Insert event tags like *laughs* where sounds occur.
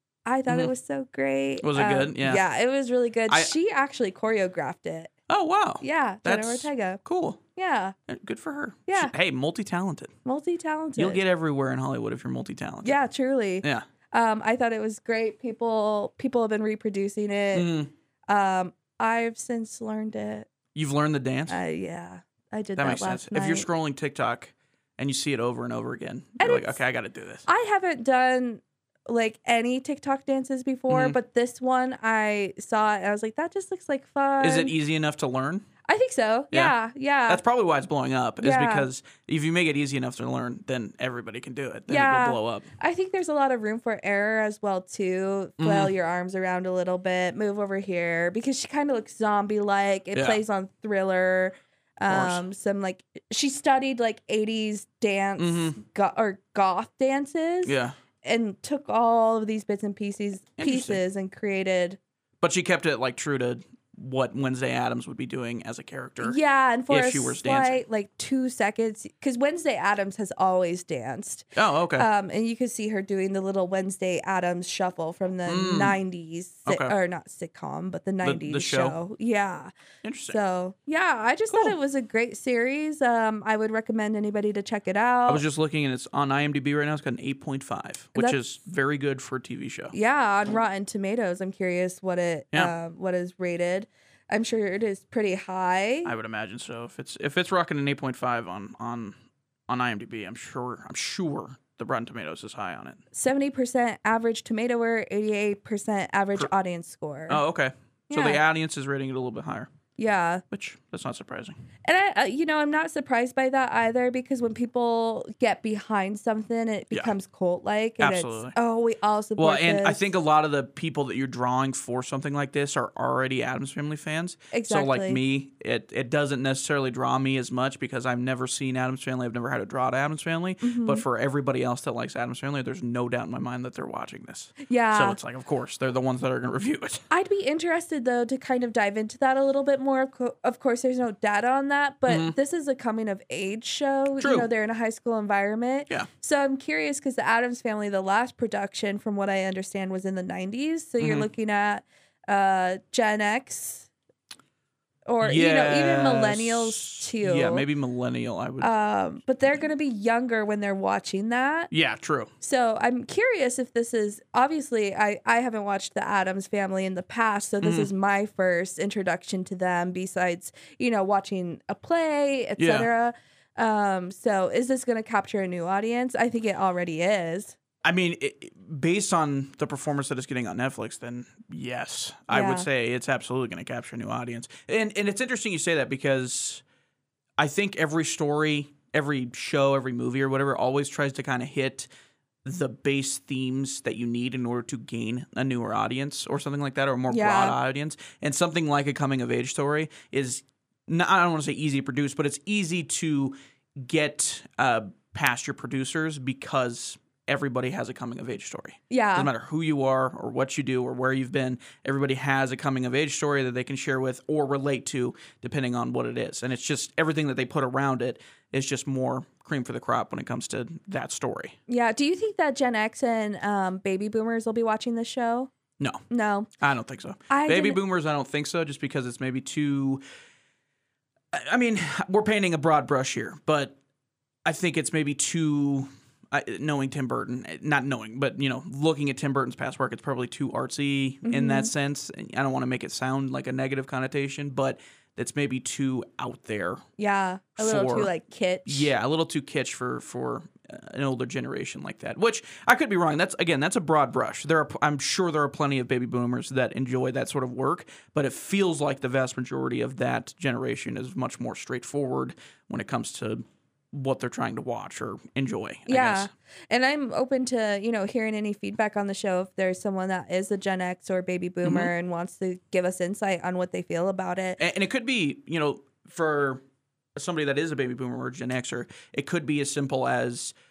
I thought it Mhm. was so great. Was it Um, good? Yeah. Yeah, it was really good. I- she actually choreographed it. Oh wow. Yeah, Jenna That's- Ortega. Cool. Yeah, Uh, Good for her. Yeah. She- hey, multi-talented. multi talented. You'll get everywhere in Hollywood if you're multi-talented. Yeah, truly. Yeah. Um, I thought it was great. People people have been reproducing it. Mhm. Um, I've since learned it. You've learned the dance. Uh, yeah, I did that, that, makes last sense. night. If you're scrolling TikTok and you see it over and over again, And you're like, it's- okay, I got to do this. I haven't done like any TikTok dances before, Mhm. but this one I saw it and I was like, that just looks like fun. Is it easy enough to learn? I think so. Yeah. Yeah, yeah. That's probably why it's blowing up. Is Yeah. because if you make it easy enough to learn, then everybody can do it. Then it Yeah. will blow up. I think there's a lot of room for error as well too. Flail Mm-hmm. your arms around a little bit, move over here because she kind of looks zombie like. It Yeah. plays on thriller, course. um, some like she studied like 80s dance Mhm. go- or goth dances, Yeah. and took all of these bits and pieces Interesting. pieces and created. But she kept it like true to what Wednesday Adams would be doing as a character. Yeah, and for If a she were slight dancing. like two seconds, because Wednesday Adams has always danced. Oh, okay. Um, and you could see her doing the little Wednesday Adams shuffle from the Mm. '90s, sit- Okay. or not sitcom, but the '90s show. show. Yeah. Interesting. So yeah, I just Cool. thought it was a great series. Um, I would recommend anybody to check it out. I was just looking and it's on IMDb right now. It's got an 8.5, which Oh. is That's- very good for a TV show. yeah, on Rotten Tomatoes, I'm curious what it Yeah. uh, what is rated. I'm sure it is pretty high. I would imagine so. If it's if it's rocking an 8.5 on on on IMDb, I'm sure I'm sure the Rotten Tomatoes is high on it. Seventy percent average tomatoer, eighty-eight percent average Per- audience score. Oh, okay. So the Yeah. audience is rating it a little bit higher, yeah. which that's not surprising. And I, uh, you know, I'm not surprised by that either because when people get behind something, it Yeah. becomes cult like. And Absolutely. it's, oh, we all support Well, and I this." think a lot of the people that you're drawing for something like this are already Adams Family fans. So like Exactly. me, it it doesn't necessarily draw me as much because I've never seen Adams Family. I've never had a draw to Adams Family. Mm-hmm. But for everybody else that likes Adams Family, there's no doubt in my mind that they're watching this. So Yeah. it's like, of course, they're the ones that are going to *laughs* review it. I'd be interested though to kind of dive into that a little bit more. Of, co- of course, there's no data on that, but this is a coming of age show. Mm-hmm. True. You know, they're in a high school environment. Yeah. So I'm curious because the Adams Family, the last production, from what I understand, was in the 90s. So you're Mhm. looking at uh, Gen X, or you know, even millennials Yes. too. Yeah, maybe millennial. I would. Um, but they're going to be younger when they're watching that. yeah, true. So I'm curious if this is obviously I I haven't watched the Adams Family in the past, so this Mhm. is my first introduction to them besides, you know, watching a play, Yeah. etc. Um so is this going to capture a new audience? I think it already is. I mean, it, it- based on the performance that it's getting on Netflix, then yes, I Yeah. would say it's absolutely going to capture a new audience. And and it's interesting you say that because I think every story, every show, every movie or whatever always tries to kind of hit the base themes that you need in order to gain a newer audience or something like that or a more Yeah. broad audience. And something like a coming of age story is not, I don't want to say easy to produce, but it's easy to get uh, past your producers because everybody has a coming of age story. Doesn't Yeah. matter who you are or what you do or where you've been, everybody has a coming of age story that they can share with or relate to, depending on what it is. And it's just everything that they put around it is just more cream for the crop when it comes to that story. Yeah, do you think that Gen X and um, baby boomers will be watching this show? No, No. I don't think so. I Baby didn't- boomers, I don't think so, just because it's maybe too. I I mean, we're painting a broad brush here, but I think it's maybe too I, knowing Tim Burton, eh, not knowing, but you know, looking at Tim Burton's past work, it's probably too artsy in Mm-hmm. that sense. And I don't want to make it sound like a negative connotation, but it's maybe too out there. Yeah, a little For- too like kitsch. Yeah, a little too kitsch for for uh, an older generation like that. Which I could be wrong. That's again, that's a broad brush. There are, I'm sure there are plenty of baby boomers that enjoy that sort of work, but it feels like the vast majority of that generation is much more straightforward when it comes to what they're trying to watch or enjoy. I Yeah. guess. And I'm open to, you know, hearing any feedback on the show if there's someone that is a Gen X or baby Mm-hmm. boomer and wants to give us insight on what they feel about it. A- And it could be, you know, for somebody that is a baby boomer or Gen Xer, it could be as simple as,